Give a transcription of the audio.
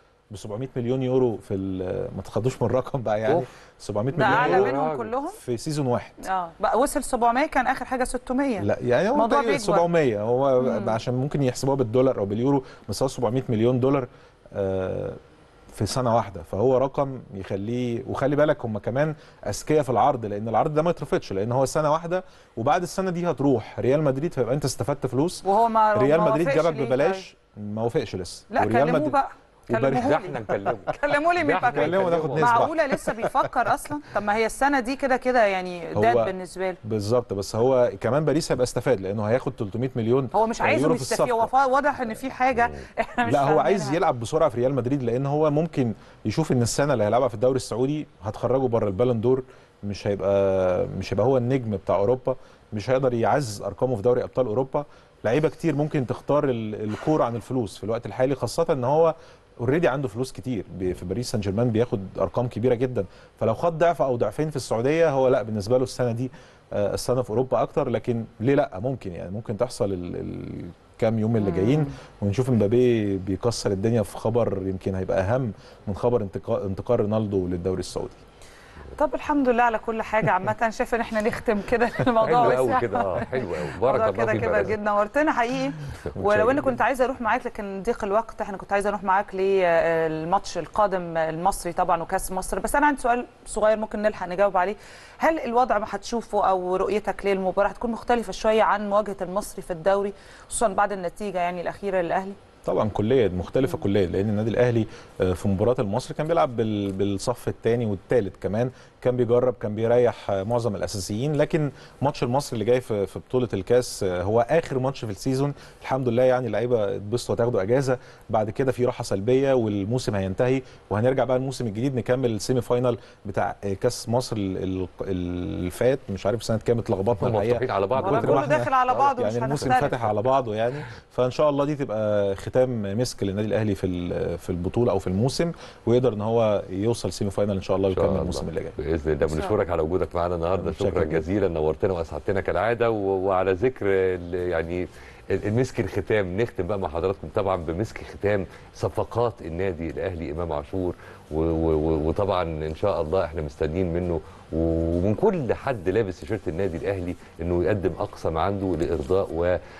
ب 700 مليون يورو في ما تاخدوش من الرقم بقى يعني. أوف. 700 ده مليون أعلى يورو راجل. منهم كلهم؟ في سيزون واحد. آه. بقى وصل 700 كان آخر حاجة 600 لا يعني هو الموضوع تقريباً بيكبر. 700 هو عشان ممكن يحسبوها بالدولار أو باليورو بس هو 700 مليون دولار آه، في سنة واحدة. فهو رقم يخليه وخلي بالك هم كمان أذكياء في العرض لأن العرض ده ما يترفضش لأن هو سنة واحدة وبعد السنة دي هتروح. ريال مدريد فيبقى أنت استفدت فلوس. وهو ما ريال مدريد جابك ببلاش ما وافقش لسه. طيب؟ لا كلموه بقى. وباريس- ده. إحنا نكلمه. كلموا لي مين بقى كلمه ناخد. معقولة لسه بيفكر أصلا؟ طب ما هي السنة دي كده كده يعني داد بالنسبة له. بالظبط بس هو كمان باريس هيبقى استفاد لأنه هياخد 300 مليون هو مش في يستفيدوا. هو واضح إن في حاجة إحنا مش لا هو عايز. يلعب بسرعة في ريال مدريد لأن هو ممكن يشوف إن السنة اللي هيلعبها في الدوري السعودي هتخرجه بره البالون دور مش هيبقى مش هيبقى هو النجم بتاع أوروبا مش هيقدر يعزز أرقامه في دوري أبطال أوروبا. لعيبة كتير ممكن تختار ال- الكورة عن الفلوس في الوقت الحالي خاصة إن هو اوريدي عنده فلوس كتير. في باريس سان جيرمان بياخد أرقام كبيرة جدا. فلو خد ضعف أو ضعفين في السعودية هو لا بالنسبة له السنة دي آه، السنة في أوروبا أكتر. لكن ليه لا؟ ممكن يعني ممكن تحصل ال- ال- كام يوم اللي جايين ونشوف مبابي بيكسر الدنيا في خبر يمكن هيبقى أهم من خبر انتقال رونالدو للدوري السعودي. طب الحمد لله على كل حاجة. عامة شايفه إن إحنا نختم كده الموضوع حلو قوي. كده. آه حلو قوي بارك الله كده فيك كده رزق. نورتنا حقيقي. ولو اني. كنت عايزة أروح معاك لكن ضيق الوقت إحنا كنت عايزة أروح معاك للماتش القادم المصري طبعا وكأس مصر. بس أنا عندي سؤال صغير ممكن نلحق نجاوب عليه. هل الوضع ما هتشوفه أو رؤيتك للمباراة هتكون مختلفة شوية عن مواجهة المصري في الدوري خصوصا بعد النتيجة يعني الأخيرة للأهلي؟ طبعا كليا مختلفة كليا لأن النادي الأهلي آه، في مباراة المصري كان بيلعب بال- بالصف الثاني والثالث كمان. كان بيجرب كان بيريح آه، معظم الأساسيين. لكن ماتش المصري اللي جاي في في بطولة الكاس آه، هو آخر ماتش في السيزون. الحمد لله يعني اللعيبة اتبسطوا وتاخدوا أجازة. بعد كده في راحة سلبية والموسم هينتهي. وهنرجع بقى الموسم الجديد نكمل السيمي فاينال بتاع كاس مصر ال- ال- اللي فات. مش عارف سنة كام اتلخبطنا الحقيقة. على بعض. كله داخل على بعضه مش يعني الموسم فاتح على بعضه يعني. فإن شاء الله دي تبقى ختام مسك للنادي الأهلي في ال- في البطولة أو في الموسم ويقدر إن هو يوصل سيمي فاينال إن شاء الله ويكمل. الموسم اللي جاي. بإذن الله. بنشكرك على وجودك معانا النهارده. شكرا. جزيلا. نورتنا وأسعدتنا كالعادة. و- وعلى ذكر يعني ال- المسك الختام. نختم بقى مع حضراتكم طبعا بمسك ختام صفقات النادي الأهلي إمام عاشور. و- و- و- وطبعا إن شاء الله إحنا مستنيين منه. ومن كل حد لابس تيشيرت النادي الأهلي إنه يقدم أقصى ما عنده لإرضاء